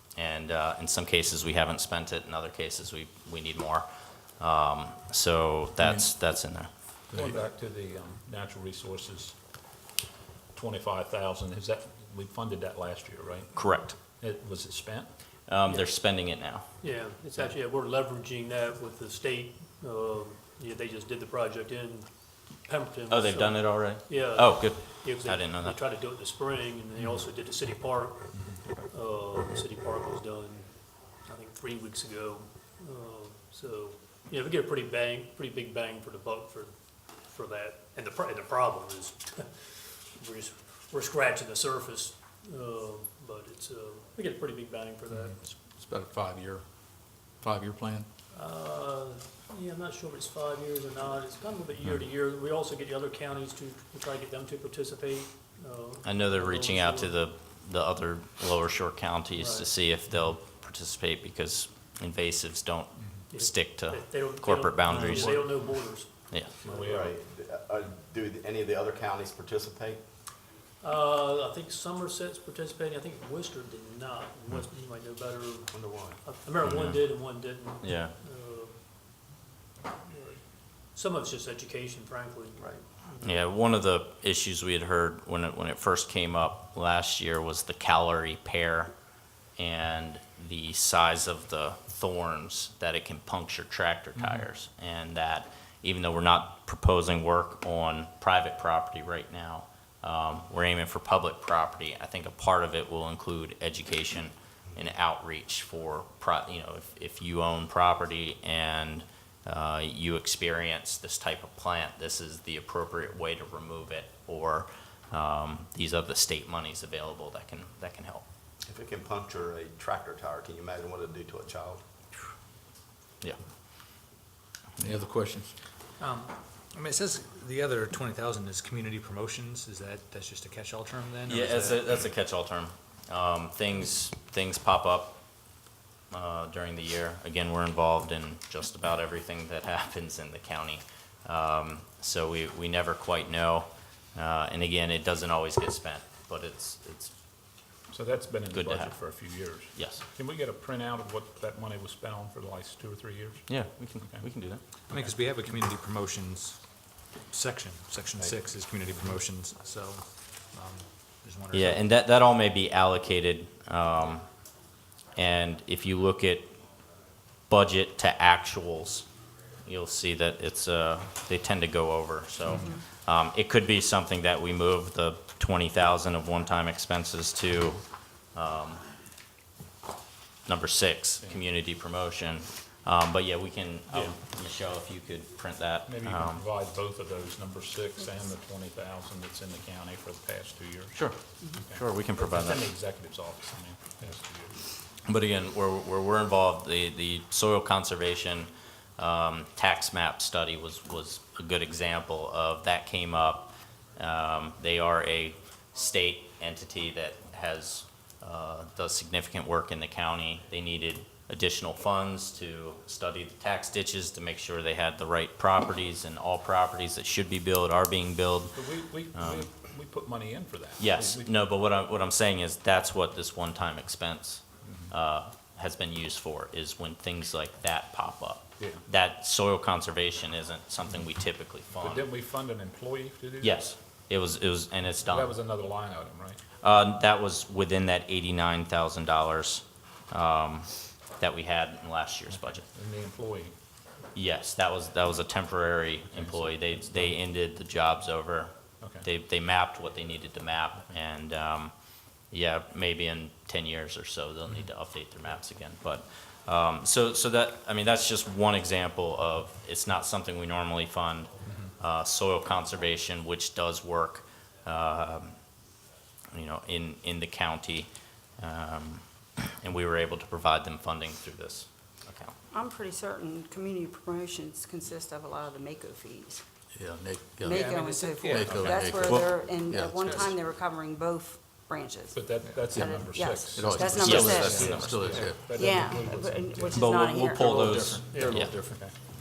And uh, in some cases, we haven't spent it, in other cases, we, we need more. Um, So that's, that's in there. Going back to the um, natural resources, 25,000, is that, we funded that last year, right? Correct. It, was it spent? Um, They're spending it now. Yeah, it's actually, yeah, we're leveraging that with the state, um, yeah, they just did the project in Pemberton. Oh, they've so- done it already? Yeah. Oh, good. Yeah, 'cause I they- didn't know that. They tried to do it in the spring, and they also did the city park. Uh, city park was done, I think, three weeks ago. Uh, So, you know, we get a pretty bang, pretty big bang for the buck for, for that. And the, pro- and the problem is, we're just, we're scratching the surface, uh, but it's, uh, we get a pretty big bang for that. It's about a five-year, five-year plan. Uh, Yeah, I'm not sure if it's five years or not. It's kind of a bit year to year. We also get the other counties to, we try to get them to participate. uh, I know they're reaching out to the, the other lower shore counties to Right. see if they'll participate because invasives don't Yeah. stick to They- they don't- they corporate don't- boundaries. They don't know borders. Yeah. Right. Uh, Do any of the other counties participate? Uh, I think Somerset's participating. I think Worcester did not. Worcester, you might know better. Wonder why? I remember Yeah. one did and one didn't. Yeah. Uh, Some of it's just education, frankly. Right. Yeah, one of the issues we had heard when it, when it first came up last year was the calorie pair and the size of the thorns that it can puncture tractor tires. And that even though we're not proposing work on private property right now, um, we're aiming for public property. I think a part of it will include education and outreach for, pro- you know, if, if you own property and uh, you experience this type of plant, this is the appropriate way to remove it, or um, these are the state monies available that can, that can help. If it can puncture a tractor tire, can you imagine what it'd do to a child? Yeah. Any other questions? Um, I mean, it says the other twenty thousand is community promotions, is that, that's just a catch-all term then? or Yeah, is that's a, that- that's a catch-all term. Um, Things, things pop up uh, during the year. Again, we're involved in just about everything that happens in the county. Um, So we, we never quite know. Uh, And again, it doesn't always get spent, but it's, it's, So that's been in the Good to budget have. for a few years. yes. Can we get a printout of what that money was spent on for the last two or three years? Yeah, we can, we can do that. I mean, because we have a community promotions section, section six is community promotions, so, um, just wondering. Uh-huh. Yeah, and that, that all may be allocated, um, and if you look at budget to actuals, you'll see that it's, uh, they tend to go over, so. Mm-hmm. Um, it could be something that we move the twenty thousand of one-time expenses to, um, number six, community promotion. Um, but yeah, we can, um, Michelle, if you could print that. Maybe you can um, provide both of those, number six and the 20,000 that's in the county for the past two years. Sure, sure, we can provide It's that. in the executive's office, I mean, past two years. But again, where, where we're involved, the, the soil conservation um, tax map study was, was a good example of, that came up. Um, They are a state entity that has, uh, does significant work in the county. They needed additional funds to study the tax ditches, to make sure they had the right properties, and all properties that should be billed are being billed. But we, we, we- we put money in for that. Um, Yes, We- we- no, but what I'm, what I'm saying is, that's what this one-time expense uh, has been used for, is when things like that pop up. Yeah. That soil conservation isn't something we typically But fund. didn't we fund an employee to do that? Yes, it was, it was, and it's That done. was another line item, right? Uh, That was within that eighty-nine thousand dollars um, that we had in last year's budget. And the employee. Yes, that was, that was a temporary employee. They, they ended, the job's over. Okay. They, they mapped what they needed to map, and, um, yeah, maybe in ten years or so, they'll need to update their maps again. But, um, so, so that, I mean, that's just one example of, it's not something we normally fund. Uh, soil conservation, which does work, um, you know, in, in the county, um, and we were able to provide them funding through this account. I'm pretty certain community promotions consist of a lot of the MAKO fees. Yeah, Nick. yeah. MAKO and so yeah, forth. okay. That's where Well, they're, and yeah, at one it's- time, they were covering both branches. But that, that's in That is- number yes. six. It always- That's number still is, six. yeah, Still is, yeah. That doesn't Yeah, include what's but- in- and- which is But not we'll, in we'll here. pull little those, different. They're a yeah, little different.